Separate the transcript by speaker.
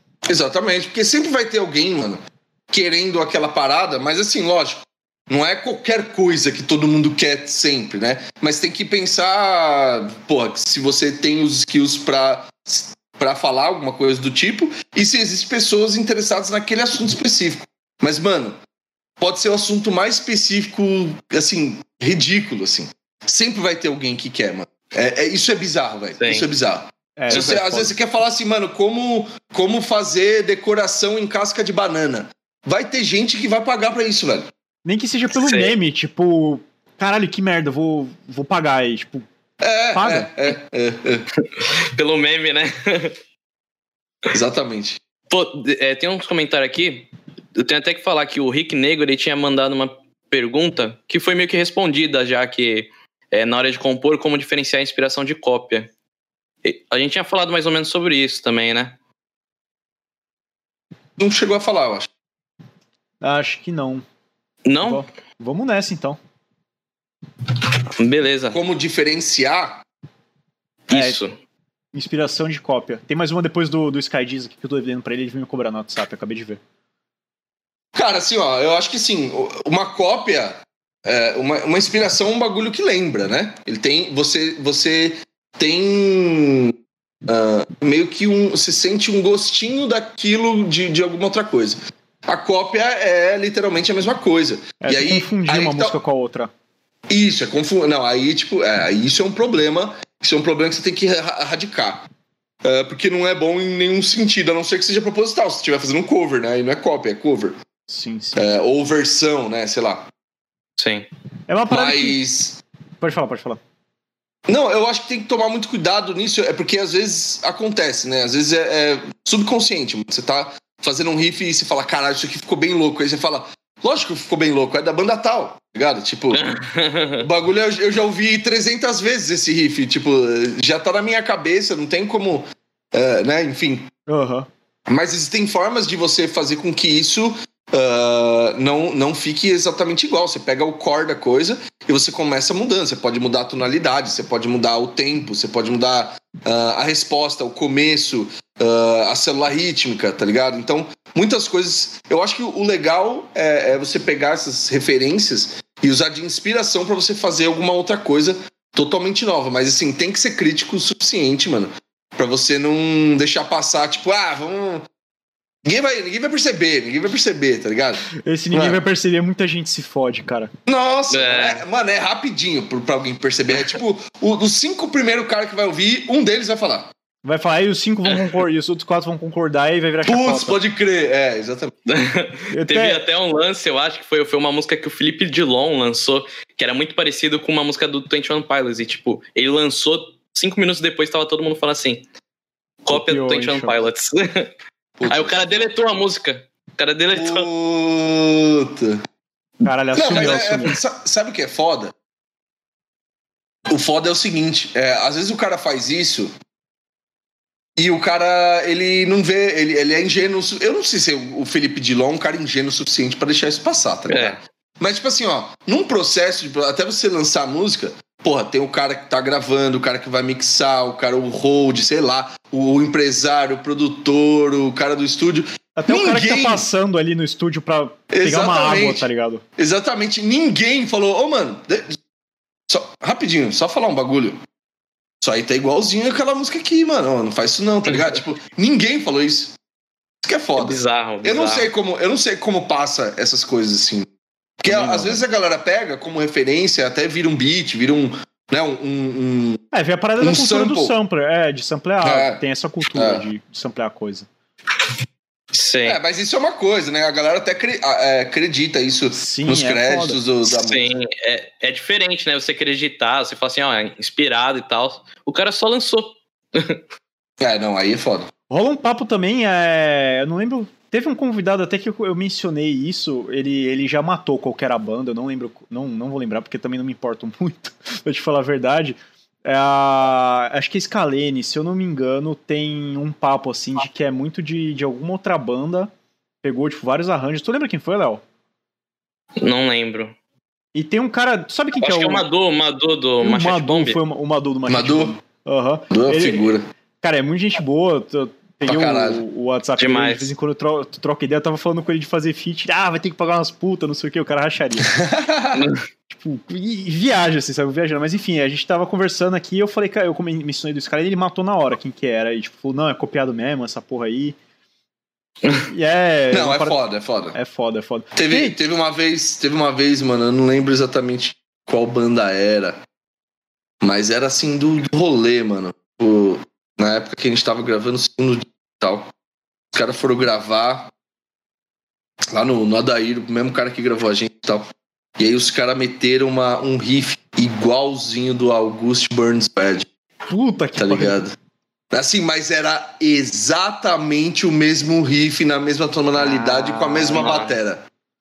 Speaker 1: Exatamente. Porque sempre vai ter alguém, mano, querendo aquela parada, mas assim, lógico. Não é qualquer coisa que todo mundo quer sempre, né? Mas tem que pensar, porra, que se você tem os skills pra, pra falar alguma coisa do tipo, e se existem pessoas interessadas naquele assunto específico. Mas, mano, pode ser o assunto mais específico, assim, ridículo, assim. Sempre vai ter alguém que quer, mano. É, é- isso é bizarro, velho.
Speaker 2: Sim.
Speaker 1: Isso é bizarro.
Speaker 3: É,
Speaker 1: Se você-
Speaker 3: é
Speaker 1: às vezes você quer falar assim, mano, como, como fazer decoração em casca de banana. Vai ter gente que vai pagar pra isso, velho.
Speaker 3: Nem que seja pelo
Speaker 2: Sei.
Speaker 3: meme, tipo, caralho, que merda, vou, vou pagar aí, tipo,
Speaker 1: É,
Speaker 3: Paga.
Speaker 1: é, é, é, é.
Speaker 2: Pelo meme, né?
Speaker 1: Exatamente.
Speaker 2: Pô, é, tem uns comentários aqui. Eu tenho até que falar que o Rick Negro ele tinha mandado uma pergunta que foi meio que respondida já que é, na hora de compor como diferenciar a inspiração de cópia. E A gente tinha falado mais ou menos sobre isso também, né?
Speaker 1: Não chegou a falar, eu acho.
Speaker 3: acho que não.
Speaker 2: Não?
Speaker 3: Bom, Vamos nessa então.
Speaker 2: Beleza.
Speaker 1: Como diferenciar.
Speaker 3: É,
Speaker 2: Isso.
Speaker 3: Inspiração de cópia. Tem mais uma depois do, do Skydiz aqui que eu tô devendo pra ele, ele veio me cobrar no WhatsApp, eu acabei de ver.
Speaker 1: Cara, assim, ó, eu acho que sim, uma cópia, é, uma, uma inspiração é um bagulho que lembra, né? Ele tem. Você, você tem. ah, meio que um. Você sente um gostinho daquilo de, de alguma outra coisa. A cópia é literalmente a mesma coisa.
Speaker 3: É,
Speaker 1: e
Speaker 3: tu
Speaker 1: aí,
Speaker 3: confundir
Speaker 1: aí
Speaker 3: uma
Speaker 1: tá-
Speaker 3: música com a outra.
Speaker 1: Isso, é confu... Não, aí, tipo, é, isso é um problema. Isso é um problema que você tem que erra- erradicar. É, porque não é bom em nenhum sentido, a não ser que seja proposital. Se você estiver fazendo um cover, né? Aí não é cópia, é cover.
Speaker 3: Sim, sim.
Speaker 1: É, ou versão, né? Sei lá.
Speaker 2: Sim.
Speaker 3: É uma parada que...
Speaker 1: Mas.
Speaker 3: Pode falar, pode falar.
Speaker 1: Não, eu acho que tem que tomar muito cuidado nisso, é porque às vezes acontece, né? Às vezes é, é subconsciente. mano. Você tá fazendo um riff e você fala, caralho, isso aqui ficou bem louco. Aí você fala, lógico que ficou bem louco, é da banda tal, tá ligado? Tipo, o bagulho eu, eu já ouvi 300 vezes esse riff, tipo, já tá na minha cabeça, não tem como, é, né? Enfim.
Speaker 3: Aham.
Speaker 1: Mas existem formas de você fazer com que isso ah, não, não fique exatamente igual. Você pega o core da coisa e você começa mudando. Você pode mudar a tonalidade, você pode mudar o tempo, você pode mudar ah, a resposta, o começo, ah, a célula rítmica, tá ligado? Então, muitas coisas. Eu acho que o legal é, é você pegar essas referências e usar de inspiração para você fazer alguma outra coisa totalmente nova. Mas assim, tem que ser crítico o suficiente, mano. Pra você não deixar passar, tipo, ah, vamos. Ninguém vai, ninguém vai perceber, ninguém vai perceber, tá ligado?
Speaker 3: Esse ninguém
Speaker 1: Mano.
Speaker 3: vai perceber, muita gente se fode, cara.
Speaker 1: Nossa,
Speaker 2: É.
Speaker 1: é- mano, é rapidinho pra alguém perceber. É tipo, o- os cinco primeiros caras que vai ouvir, um deles vai falar.
Speaker 3: Vai falar, aí os cinco vão concordar, e os outros quatro vão concordar e vai virar
Speaker 1: Putz,
Speaker 3: chacota.
Speaker 1: pode crer. É, exatamente.
Speaker 3: Eu
Speaker 2: Teve
Speaker 3: até-
Speaker 2: até um lance, eu acho que foi, foi uma música que o Felipe Dilon lançou, que que era muito parecido com uma música do 21 Pilots. E, tipo, ele lançou cinco minutos depois, tava todo mundo falando assim: cópia do 21 Pilots. Aí o cara deletou a música. O cara deletou.
Speaker 1: Puta.
Speaker 3: Caralho,
Speaker 1: Não,
Speaker 3: assumiu,
Speaker 1: é-
Speaker 3: assumiu.
Speaker 1: é- sa- sabe o que é foda? O foda é o seguinte, é, às vezes o cara faz isso e o cara, ele não vê, ele, ele é ingênuo. Eu não sei se o Felipe Dilon é um cara ingênuo o suficiente pra deixar isso passar, tá ligado?
Speaker 2: É.
Speaker 1: Mas, tipo assim, ó, num processo, de, até você lançar a música, porra, tem o cara que tá gravando, o cara que vai mixar, o cara, o hold, sei lá, o, empresário, o produtor, o cara do estúdio.
Speaker 3: Até o cara que tá
Speaker 1: ninguém-
Speaker 3: passando ali no estúdio pra pegar uma água,
Speaker 1: Exatamente.
Speaker 3: tá ligado?
Speaker 1: Exatamente, ninguém falou, ô mano, de- só- rapidinho, só falar um bagulho. Isso aí tá igualzinho aquela música aqui, mano. Não faz isso não, tá ligado? tipo, ninguém falou isso. Isso que é
Speaker 2: É
Speaker 1: foda.
Speaker 2: bizarro,
Speaker 1: eu não
Speaker 2: bizarro.
Speaker 1: sei como, eu não sei como passa essas coisas assim. Porque às vezes a galera pega como referência, até vira um beat, vira um, né, um, um-
Speaker 3: É, vem a parada
Speaker 1: Um
Speaker 3: da cultura do
Speaker 1: sample.
Speaker 3: sampler, é, de samplear.
Speaker 1: É.
Speaker 3: Tem essa cultura
Speaker 1: É.
Speaker 3: de, de samplear coisa.
Speaker 2: Sim.
Speaker 1: É, mas isso é uma coisa, né? A galera até cre- é, acredita isso
Speaker 3: Sim,
Speaker 1: nos
Speaker 3: é
Speaker 1: créditos do, da música.
Speaker 2: Sim, é, é diferente, né? Você acreditar, você fala assim, ó, é inspirado e tal. O cara só lançou.
Speaker 1: É, não, aí é foda.
Speaker 3: Rola um papo também, é, eu não lembro. Teve um convidado até que eu, eu mencionei isso, ele, ele já matou qualquer a banda, eu não lembro, não, não vou lembrar porque também não me importo muito, pra te falar a verdade. É acho que a Scalene, se eu não me engano, tem um papo assim de que é muito de, de alguma outra banda, pegou tipo vários arranjos. Tu lembra quem foi, Léo?
Speaker 2: Não lembro.
Speaker 3: E tem um cara, sabe quem que
Speaker 2: Acho
Speaker 3: é
Speaker 2: que é
Speaker 3: o
Speaker 2: o Madu, o Madu do
Speaker 3: o
Speaker 2: Machete
Speaker 3: Madu,
Speaker 2: Bomb.
Speaker 3: foi o, o Madu do Machete
Speaker 1: Madu?
Speaker 3: Aham. Ele-
Speaker 1: figura.
Speaker 3: Cara, é muito gente boa. O, o WhatsApp dele,
Speaker 2: Demais.
Speaker 3: de vez em quando eu tro- troco ideia, eu tava falando com ele de fazer feat. Ah, vai ter que pagar umas putas, não sei o que, o cara racharia. tipo, e, e viaja, assim, sabe? Viajando. Mas enfim, a gente tava conversando aqui eu falei, cara, eu mencionei do cara e ele matou na hora quem que era. E tipo, falou, não, é copiado mesmo, essa porra aí. E é.
Speaker 1: não, é foda, é foda.
Speaker 3: É foda, é foda.
Speaker 1: Teve,
Speaker 3: Ei,
Speaker 1: teve uma vez, teve uma vez, mano, eu não lembro exatamente qual banda era. Mas era assim do, do rolê, mano. O- na época que a gente tava gravando o segundo dia e tal. Os caras foram gravar lá no, no Adair, o mesmo cara que gravou a gente e tal. E aí os caras meteram uma, um riff igualzinho do August Burns Bad,
Speaker 3: Puta que
Speaker 1: tá
Speaker 3: pariu.
Speaker 1: ligado? Assim, mas era exatamente o mesmo riff, na mesma tonalidade, com a mesma
Speaker 2: Ah.
Speaker 1: batera.